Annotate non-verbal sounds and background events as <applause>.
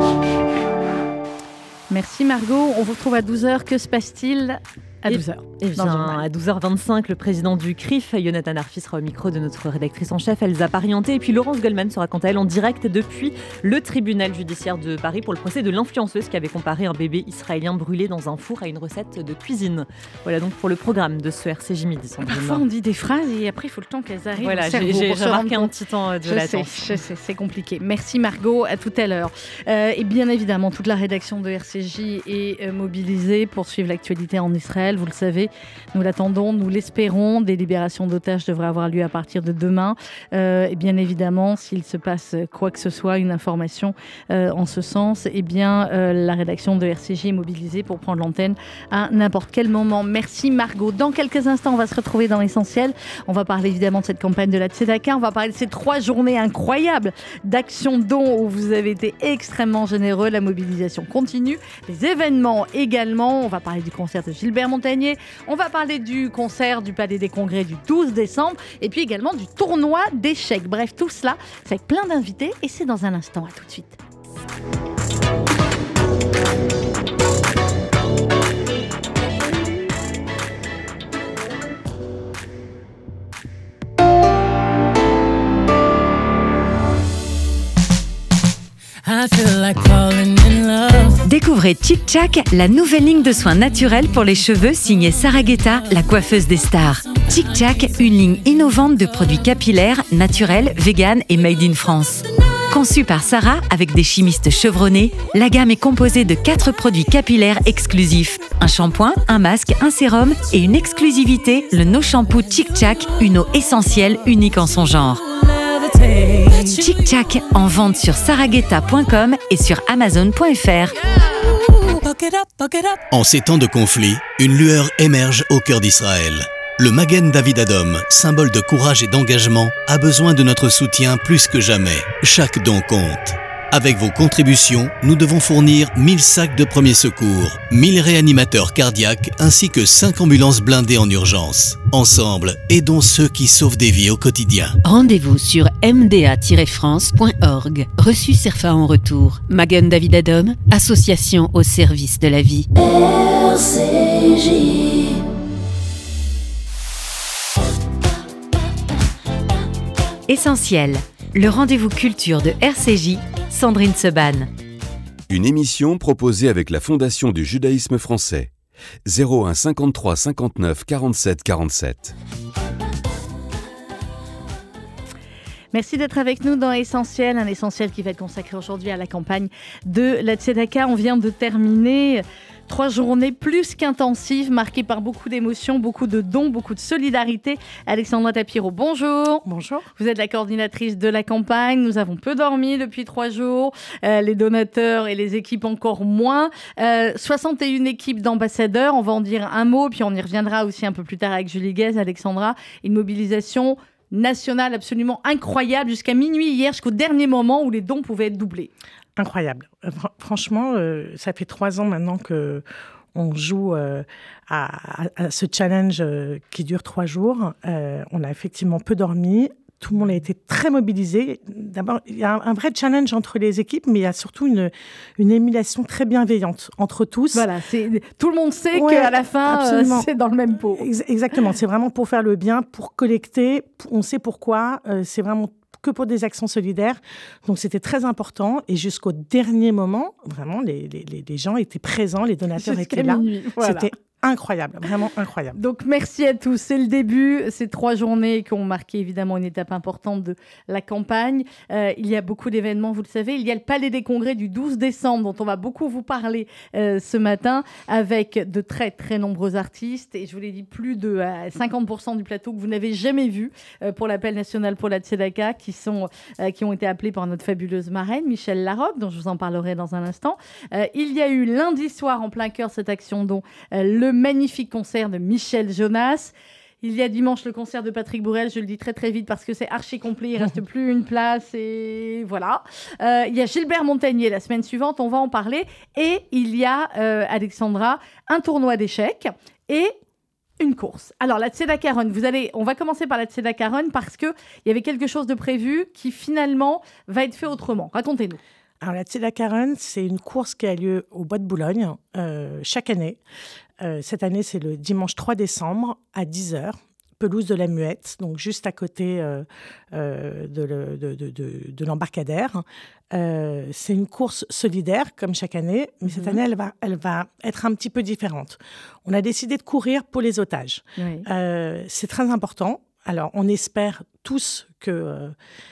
Merci Margot. On vous retrouve à 12h. Que se passe-t-il? À 12h. Et bien, à 12h25, le président du CRIF, Jonathan Arfi, sera au micro de notre rédactrice en chef, Elsa Parienté. Et puis Laurence Goldman sera quant à elle en direct depuis le tribunal judiciaire de Paris pour le procès de l'influenceuse qui avait comparé un bébé israélien brûlé dans un four à une recette de cuisine. Voilà donc pour le programme de ce RCJ Midi. Parfois, on dit des phrases et après, il faut le temps qu'elles arrivent. Voilà, j'ai remarqué un petit temps de latence. Sais, je sais, c'est compliqué. Merci Margot, à tout à l'heure. Euh, et bien évidemment, toute la rédaction de RCJ est euh, mobilisée pour suivre l'actualité en Israël. Vous le savez, nous l'attendons, nous l'espérons. Des libérations d'otages devraient avoir lieu à partir de demain. Euh, et bien évidemment, s'il se passe quoi que ce soit, une information euh, en ce sens, eh bien euh, la rédaction de RCJ est mobilisée pour prendre l'antenne à n'importe quel moment. Merci Margot. Dans quelques instants, on va se retrouver dans l'essentiel. On va parler évidemment de cette campagne de la Tzedaka. On va parler de ces trois journées incroyables d'action don où vous avez été extrêmement généreux. La mobilisation continue. Les événements également. On va parler du concert de Gilbert On va parler du concert du Palais des Congrès du 12 décembre et puis également du tournoi d'échecs. Bref, tout cela, avec plein d'invités et c'est dans un instant. À tout de suite. Découvrez Chic Chac, la nouvelle ligne de soins naturels pour les cheveux signée Sarah Guetta, la coiffeuse des stars. Chic Chac, une ligne innovante de produits capillaires, naturels, vegan et made in France. Conçue par Sarah avec des chimistes chevronnés, la gamme est composée de quatre produits capillaires exclusifs un shampoing, un masque, un sérum et une exclusivité, le No Shampoo Chic Chac, une eau essentielle unique en son genre. Tic Tac en vente sur saraguetta.com et sur amazon.fr. En ces temps de conflit, une lueur émerge au cœur d'Israël. Le Magen David Adom, symbole de courage et d'engagement, a besoin de notre soutien plus que jamais. Chaque don compte. Avec vos contributions, nous devons fournir 1000 sacs de premiers secours, 1000 réanimateurs cardiaques ainsi que 5 ambulances blindées en urgence. Ensemble, aidons ceux qui sauvent des vies au quotidien. Rendez-vous sur mda-france.org. Reçu CERFA en retour. Magen David Adom, association au service de la vie. Essentiel, le rendez-vous culture de RCJ, Sandrine Seban. Une émission proposée avec la Fondation du judaïsme français. 01 53 59 47 47. Merci d'être avec nous dans Essentiel, un essentiel qui va être consacré aujourd'hui à la campagne de la Tzedaka. On vient de terminer trois journées plus qu'intensives, marquées par beaucoup d'émotions, beaucoup de dons, beaucoup de solidarité. Alexandra Tapiro, bonjour. Bonjour. Vous êtes la coordinatrice de la campagne. Nous avons peu dormi depuis trois jours. Euh, les donateurs et les équipes encore moins. Euh, 61 équipes d'ambassadeurs. On va en dire un mot, puis on y reviendra aussi un peu plus tard avec Julie Guez, Alexandra. Une mobilisation nationale absolument incroyable jusqu'à minuit hier, jusqu'au dernier moment où les dons pouvaient être doublés. Incroyable. Euh, fr- franchement, euh, ça fait trois ans maintenant que on joue euh, à, ce challenge euh, qui dure trois jours. On a effectivement peu dormi. Tout le monde a été très mobilisé. D'abord, il y a un, un vrai challenge entre les équipes, mais il y a surtout une, une émulation très bienveillante entre tous. Voilà, tout le monde sait Ouais, qu'à la fin, c'est dans le même pot. Ex- Exactement, c'est vraiment pour faire le bien, pour collecter, on sait pourquoi, c'est vraiment que pour des actions solidaires. Donc c'était très important et jusqu'au dernier moment, vraiment, les, les- les- gens étaient présents, les donateurs étaient là. voilà. C'était incroyable, vraiment incroyable. Donc merci à tous. C'est le début. Ces trois journées qui ont marqué évidemment une étape importante de la campagne. Euh, il y a beaucoup d'événements, vous le savez. Il y a le Palais des Congrès du 12 décembre dont on va beaucoup vous parler euh, ce matin avec de très très nombreux artistes. Et je vous l'ai dit, plus de euh, 50% du plateau que vous n'avez jamais vu euh, pour l'appel national pour la Tzedaka qui, sont, euh, qui ont été appelés par notre fabuleuse marraine, Michel Larocque, dont je vous en parlerai dans un instant. Euh, il y a eu lundi soir en plein cœur cette action dont euh, le magnifique concert de Michel Jonas. Il y a dimanche le concert de Patrick Bourrel, je le dis très très vite parce que c'est archi complet, il reste <laughs> plus une place et voilà. Euh, il y a Gilbert Montagnier la semaine suivante, on va en parler. Et il y a, euh, Alexandra, un tournoi d'échecs et une course. Alors la Tzedaka Run, vous allez, on va commencer par la Tzedaka Run parce qu'il y avait quelque chose de prévu qui finalement va être fait autrement. Racontez-nous. Alors la Tzedaka Run, c'est une course qui a lieu au Bois de Boulogne euh, chaque année. Euh, cette année, c'est le dimanche 3 décembre à 10h, pelouse de la Muette, donc juste à côté euh, euh, de, le- de- de- de- de l'embarcadère. Euh, c'est une course solidaire, comme chaque année, mais cette année, elle va, elle va être un petit peu différente. On a décidé de courir pour les otages. Oui. C'est très important. Alors, on espère tous que